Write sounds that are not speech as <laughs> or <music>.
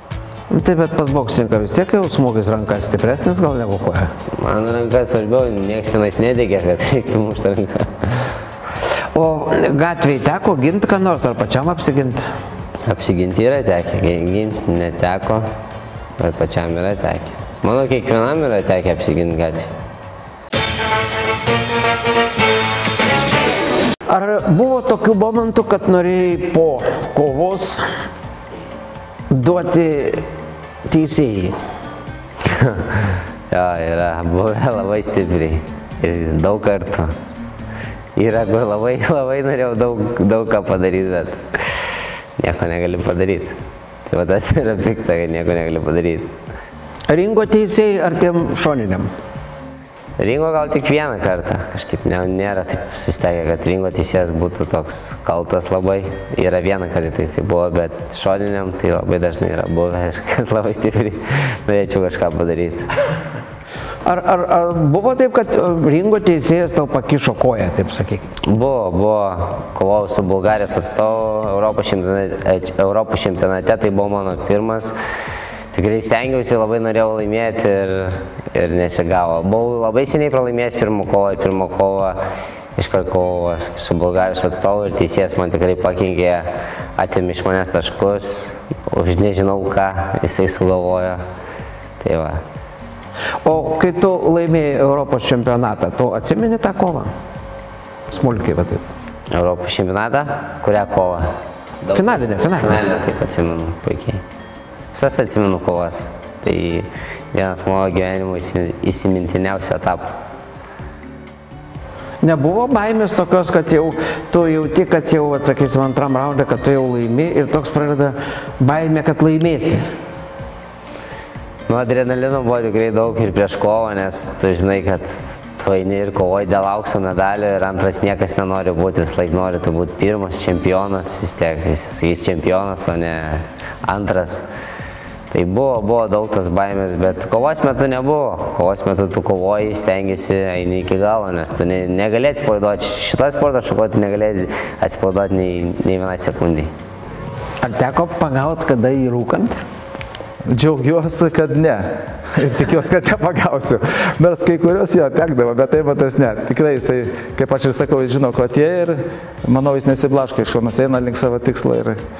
Nu, Taip, bet pas boksininką vis tiek jau smūgis ranka stipresnis gal negu koja. Man ranka svarbiau, niekas tenais nedegė, kad reiktų mušti ranką. O gatvėje teko ginti ką nors ar pačiam apsiginti? Apsiginti yra tekę, ginti neteko, bet pačiam yra tekę. Manau, kiekvienam yra tekę apsiginti gatvį. Ar buvo tokių momentų, kad norėjai po kovos duoti teisėjai? <laughs> Jo, yra buvę labai stipriai ir daug kartų. Yra, kur labai, labai norėjau daug, daug ką padaryti, bet nieko negali padaryti. Tai va tas yra pikta, kad nieko negali padaryti. Ringo teisėjai ar tiem šoniniam? Ringo gal tik vieną kartą, kažkaip ne, nėra taip susistegę, kad ringo teisėjas būtų toks kaltas labai. Yra vieną kartą tai tai buvo, bet šoniniam tai labai dažnai yra buvę ir kad labai stipriai norėčiau kažką padaryti. Ar, ar, ar buvo taip, kad e, ringo teisėjas tau pakišo koją, taip sakykime? Buvo, buvo, kovojau su Bulgarijos atstovu Europos čempionate, Europos čempionate, tai buvo mano pirmas. Tikrai stengiausi, labai norėjau laimėti ir, ir nesigavo. Buvau labai seniai pralaimėjęs pirmą kovą, pirmą kovą iškart kovos su Bulgarijos atstovu ir teisėjas man tikrai pakenkė, atėmė iš manęs taškus, už nežinau ką jisai sugalvojo. Tai va. O kai tu laimėjai Europos čempionatą, tu atsimeni tą kovą? Smulkiai, va taip. Europos čempionatą, kurią kovą? Daug- Finalinė, finalinė. Finalinę taip atsimenu, puikiai. Visas atsimenu kovas. Tai vienas mano gyvenimo įsi- įsimintiniausių etapų. Nebuvo baimės tokios, kad jau tu jauti, kad jau, atsakysim, antram raundė, kad tu jau laimi ir toks pradeda baimė, kad laimėsi. Nu, adrenalino buvo tikrai daug ir prieš kovą, nes tu žinai, kad tu eini ir kovoji dėl aukso medalio ir antras niekas nenori būti, vis laik nori tu būti pirmas čempionas, vis tiek visi sakys čempionas, o ne antras. Tai buvo, buvo daug tos baimės, bet kovos metu nebuvo. Kovos metu tu kovoji, stengiasi, eini iki galo, nes tu ne, negali atsipalaiduoti. Šitoje sporto šakoje tu negali atsipalaiduoti nei, nei vienai sekundai. Ar teko pagauti, kada jį rūkant? Džiaugiuosi, kad ne. Ir tikiuosi, kad nepagausiu. Nors kai kurios jo tekdavo, bet taip tas ne. Tikrai jisai, kaip aš ir sakau, jis žino, ko tie ir manau, jis nesiblaško iš šonos, eina link savo tikslo. Ir